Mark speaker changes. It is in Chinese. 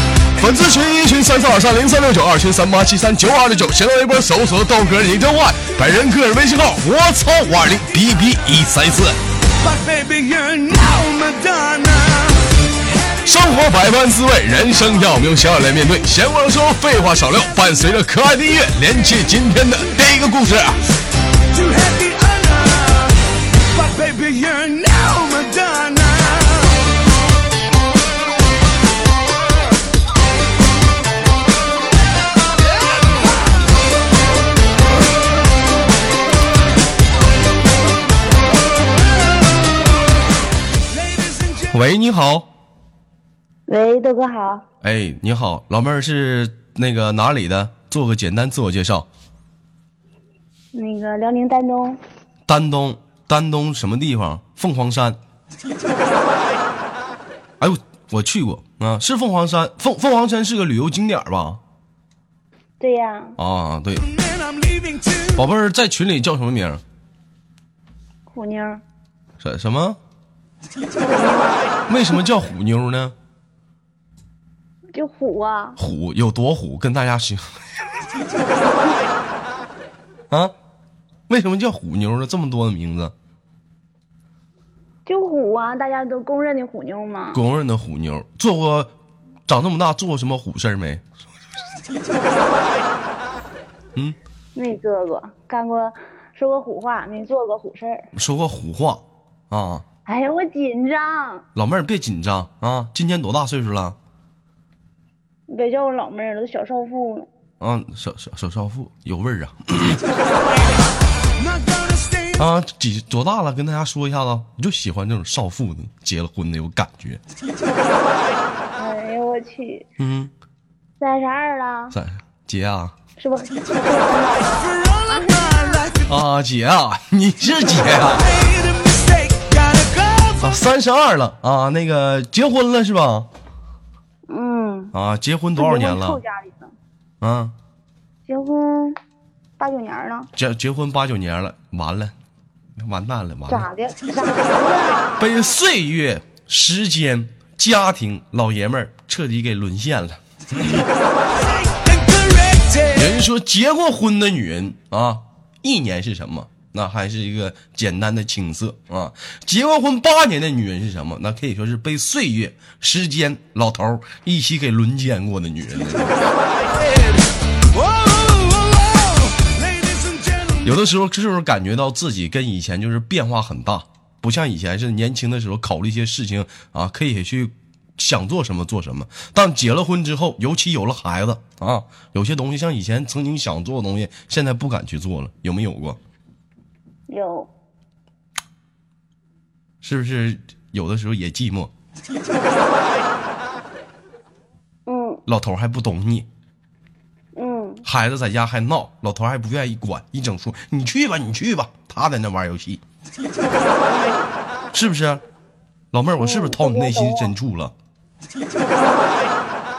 Speaker 1: 粉丝群一群三四二三零三六九，二群三八七三九二六九，新浪微博搜索豆哥你真坏，本人个人微信号我操五二零 b b 一三四。
Speaker 2: But baby, you're now Madonna.
Speaker 1: 生活百般滋味，人生要我们用笑来面对。闲话少说，废话少聊，伴随着可爱的音乐，连接今天的第一个故事。啊
Speaker 2: You had the honor. But baby, you're now Madonna.
Speaker 1: 喂，你好，
Speaker 3: 喂，豆哥好，
Speaker 1: 哎，你好，老妹儿是那个哪里的？做个简单自我介绍。
Speaker 3: 那个辽宁丹东，
Speaker 1: 丹东，丹东什么地方？凤凰山。 哎呦，我去过啊，是凤凰山。凤凤凰山是个旅游景点儿吧？
Speaker 3: 对呀、
Speaker 1: 啊，对，
Speaker 2: Man, I'm leaving too.
Speaker 1: 宝贝儿在群里叫什么名儿？
Speaker 3: 虎妞儿，
Speaker 1: 什什么？ 为什么叫虎妞呢？
Speaker 3: 就虎啊，
Speaker 1: 虎有多虎？跟大家形 啊？为什么叫虎妞呢？这么多的名字，
Speaker 3: 就虎啊，大家都公认的虎妞嘛。
Speaker 1: 公认的虎妞，做过长这么大做过什么虎事儿没？
Speaker 3: 没做过，干过，说过虎话，没做过虎事儿。
Speaker 1: 说过虎话啊？
Speaker 3: 哎呀，我紧张，
Speaker 1: 老妹儿别紧张啊！今年多大岁数了？
Speaker 3: 你别叫我老妹儿了，都小少妇了。
Speaker 1: 啊，小小小少妇有味儿啊！
Speaker 2: Not gonna stay.
Speaker 1: 啊，几多大了？跟大家说一下子，你就喜欢这种少妇的，结了婚的有感觉。
Speaker 3: 哎呀，我去，
Speaker 1: 嗯，
Speaker 3: 三十二了，
Speaker 1: 在姐啊
Speaker 3: 是不？是不
Speaker 2: For all of my life, you
Speaker 1: 啊姐啊，你是姐啊
Speaker 2: made a mistake. Gotta go.
Speaker 1: 啊，三十二了啊，那个结婚了是吧？
Speaker 3: 嗯，
Speaker 1: 啊，结婚多少年
Speaker 3: 凑
Speaker 1: 了？
Speaker 3: 家里了，
Speaker 1: 啊，
Speaker 3: 结婚八九年了，
Speaker 1: 结结婚八九年了，完了，完蛋了，完了，
Speaker 3: 咋的？咋的？
Speaker 1: 被岁月、时间、家庭、老爷们儿彻底给沦陷了。
Speaker 2: And correct it.
Speaker 1: 人说结过婚的女人啊，一年是什么？那还是一个简单的青涩啊。结过婚八年的女人是什么？那可以说是被岁月、时间、老头儿一起给轮奸过的女人。
Speaker 2: Whoa, whoa, whoa. Oh, Ladies and gentlemen,
Speaker 1: 有的时候是不是感觉到自己跟以前就是变化很大，不像以前是年轻的时候考虑一些事情啊，可以去想做什么做什么。但结了婚之后，尤其有了孩子啊，有些东西像以前曾经想做的东西，现在不敢去做了，有没有过？
Speaker 3: 有，
Speaker 1: 是不是有的时候也寂寞？
Speaker 3: 嗯
Speaker 1: 老头儿还不懂你，
Speaker 3: 嗯，
Speaker 1: 孩子在家还闹，老头儿还不愿意管，一整说你去吧，你去吧，他在那玩游 戏，是不是？老妹儿，嗯我是不是掏你内心深处了？